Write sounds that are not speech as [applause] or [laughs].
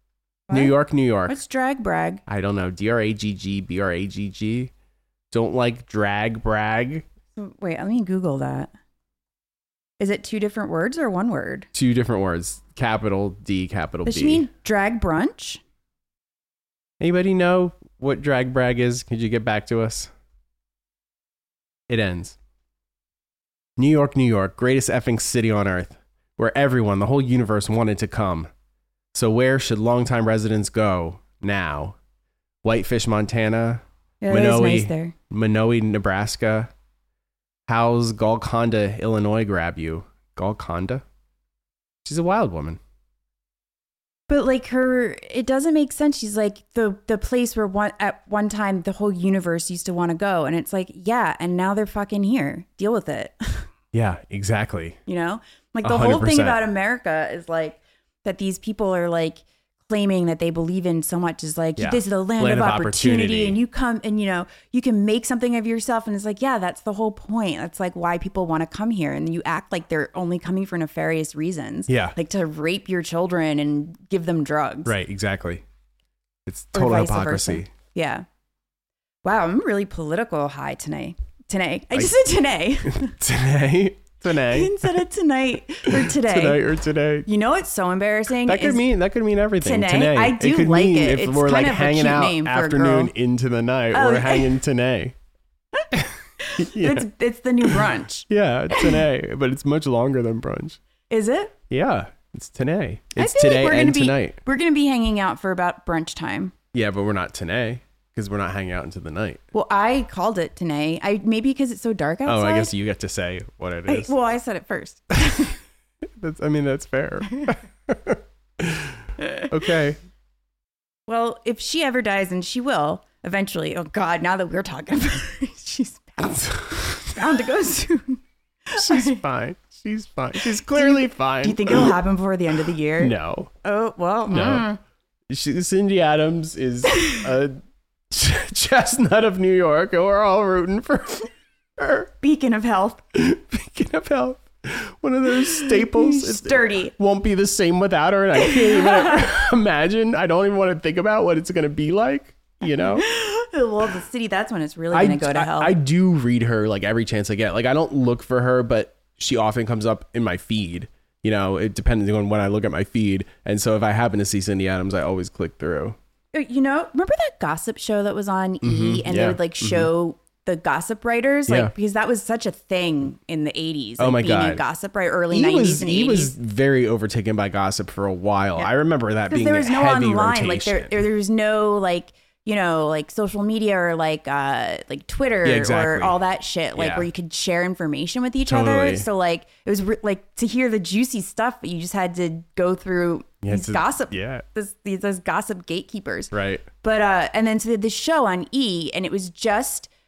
New What? York, New York. What's drag brag? I don't know. D R A G G B R A G G. Don't like drag brag. Wait, let me Google that. Is it two different words or one word? two different words capital d capital Does b she mean drag brunch? anybody know what drag brag is could you get back to us it ends new york new york greatest effing city on earth where everyone the whole universe wanted to come so where should longtime residents go now whitefish montana Yeah, it is Minoe. nice there. minoe nebraska how's golconda illinois grab you golconda she's a wild woman But like her, it doesn't make sense. She's like the the place where one at one time the whole universe used to want to go, and it's like yeah, and now they're fucking here. Deal with it. [laughs] yeah exactly You know, like the whole thing 100%. about America is like that these people are like claiming that they believe in so much is like Yeah. this is the land, Land of, of opportunity, opportunity. and you come and you know you can make something of yourself and it's like yeah that's the whole point that's like why people want to come here and you act like they're only coming for nefarious reasons Yeah. like to rape your children and give them drugs Right, exactly. It's or total vice versa. hypocrisy. [laughs] yeah wow I'm really political high tonight tonight I I- just said today [laughs] today, today, instead of tonight or [laughs] today tonight or today. You know what's so embarrassing? That could is- mean that could mean everything. Today? Today, I do could like mean it. If It's we're kind like of a hanging cute out name for a afternoon girl. into the night, Oh. [laughs] we're hanging today. yeah. it's it's the new brunch. yeah, today, but it's much longer than brunch. Is it? Yeah, it's today. I [laughs] It's feel like today we're and gonna be, tonight. We're gonna be hanging out for about brunch time. Yeah, but we're not today because we're not hanging out into the night. Well, I called it tonight. I maybe because it's so dark outside. Oh, I guess you get to say what it I, is. well, I said it first. that's, I mean, [laughs] that's fair. [laughs] okay. Well, if she ever dies, and she will eventually. Oh God! Now that we're talking, about her, [laughs] she's bound to go soon. She's [laughs] fine. She's fine. She's clearly fine. Do you [laughs] think it'll happen before the end of the year? No. Oh well. No. No. She, Cindy Adams is a [laughs] ch- chestnut of New York, and we're all rooting for [laughs] her. Beacon of health. Speaking of health, one of those staples. [laughs] It's- Sturdy. won't be the same without her, and I can't [laughs] even imagine. I don't even want to think about what it's going to be like. You know, well, the city. That's when it's really I, gonna go to I- hell. I do read her like every chance I get. Like I don't look for her, but she often comes up in my feed. You know, it depending on when I look at my feed. And so if I happen to see Cindy Adams, I always click through. Uh, you know, remember that gossip show that was on E and Mm-hmm. yeah. they would like show the gossip writers? Like Yeah. because that was such a thing in the eighties. Oh Like my being a God. gossip writer early He was nineties and he was eighties. very overtaken by gossip for a while. I remember that Because being there was a no heavy online. rotation. Like there, there there was no like you know, like social media or like uh like Twitter Yeah, exactly. or all that shit, like Yeah. where you could share information with each Totally. other. So like it was re- like to hear the juicy stuff, you just had to go through You had these to- gossip, yeah. this, these those gossip gatekeepers, right. But uh, and then so they had the show on E, and it was just